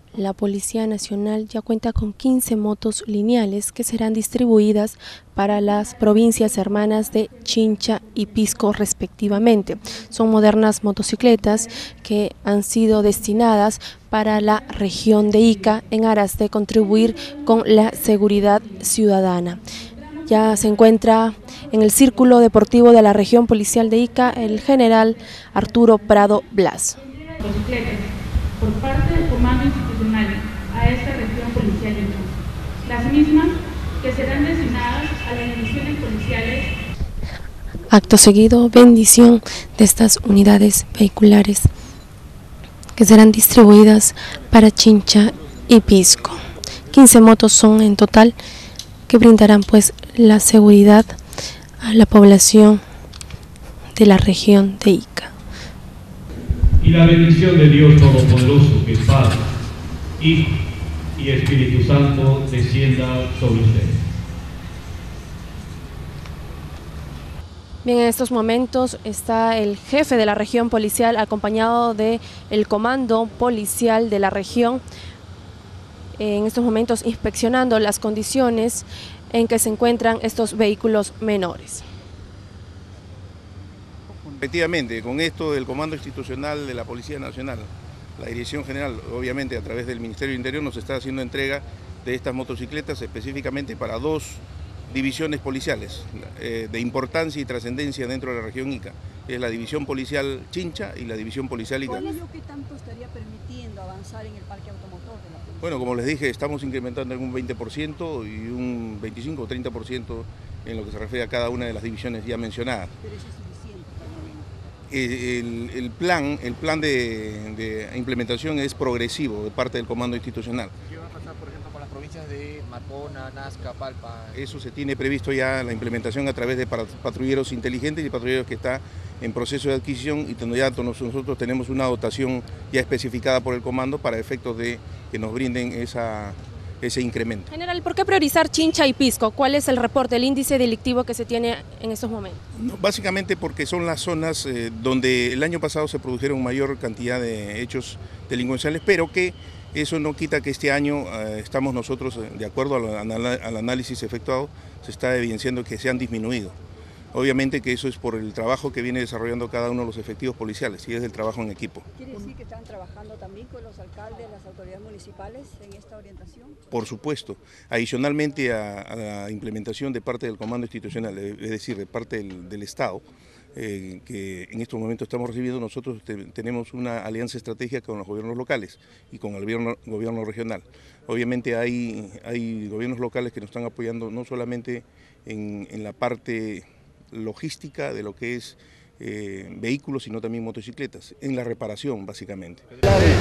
la Policía Nacional ya cuenta con 15 motos lineales que serán distribuidas para las provincias hermanas de Chincha y Pisco respectivamente. Son modernas motocicletas que han sido destinadas para la región de Ica en aras de contribuir con la seguridad ciudadana. Ya se encuentra en el Círculo Deportivo de la Región Policial de Ica el general Arturo Prado Blas por parte del Comando Institucional a esta región policial de las mismas que serán destinadas a las divisiones policiales. Acto seguido, bendición de estas unidades vehiculares que serán distribuidas para Chincha y Pisco. 15 motos son en total que brindarán pues la seguridad a la población de la región de Ica y la bendición de Dios Todopoderoso, que es Padre, Hijo y Espíritu Santo, descienda sobre ustedes. Bien, en estos momentos está el jefe de la región policial acompañado del el comando policial de la región, en estos momentos inspeccionando las condiciones en que se encuentran estos vehículos menores. Efectivamente, con esto del Comando Institucional de la Policía Nacional, la Dirección General, obviamente a través del Ministerio del Interior, nos está haciendo entrega de estas motocicletas específicamente para dos divisiones policiales eh, de importancia y trascendencia dentro de la región Ica. Es la División Policial Chincha y la División Policial Ica. ¿Cuál es lo que tanto estaría permitiendo avanzar en el parque automotor de la policía? Bueno, como les dije, estamos incrementando en un 20% y un 25 o 30% en lo que se refiere a cada una de las divisiones ya mencionadas. Pero eso es el, plan, el plan de, implementación es progresivo de parte del comando institucional. ¿Qué va a pasar, por ejemplo, con las provincias de Marcona, Nazca, Palpa? Eso se tiene previsto ya la implementación a través de patrulleros inteligentes y patrulleros que está en proceso de adquisición y ya nosotros tenemos una dotación ya especificada por el comando para efectos de que nos brinden esa, ese incremento. General, ¿por qué priorizar Chincha y Pisco? ¿Cuál es el reporte, el índice delictivo que se tiene en estos momentos? básicamente porque son las zonas eh, donde el año pasado se produjeron mayor cantidad de hechos delincuenciales, pero que eso no quita que este año eh, estamos nosotros, eh, de acuerdo al análisis efectuado, se está evidenciando que se han disminuido. Obviamente que eso es por el trabajo que viene desarrollando cada uno de los efectivos policiales y es el trabajo en equipo. ¿Quiere decir que están trabajando también con los alcaldes, las autoridades municipales en esta orientación? Por supuesto. Adicionalmente a, la implementación de parte del comando institucional, es decir, de parte del, Estado, eh, que en estos momentos estamos recibiendo, nosotros tenemos una alianza estratégica con los gobiernos locales y con el gobierno, gobierno regional. Obviamente hay, hay gobiernos locales que nos están apoyando no solamente en, en la parte logística de lo que es eh, vehículos, sino también motocicletas, en la reparación básicamente.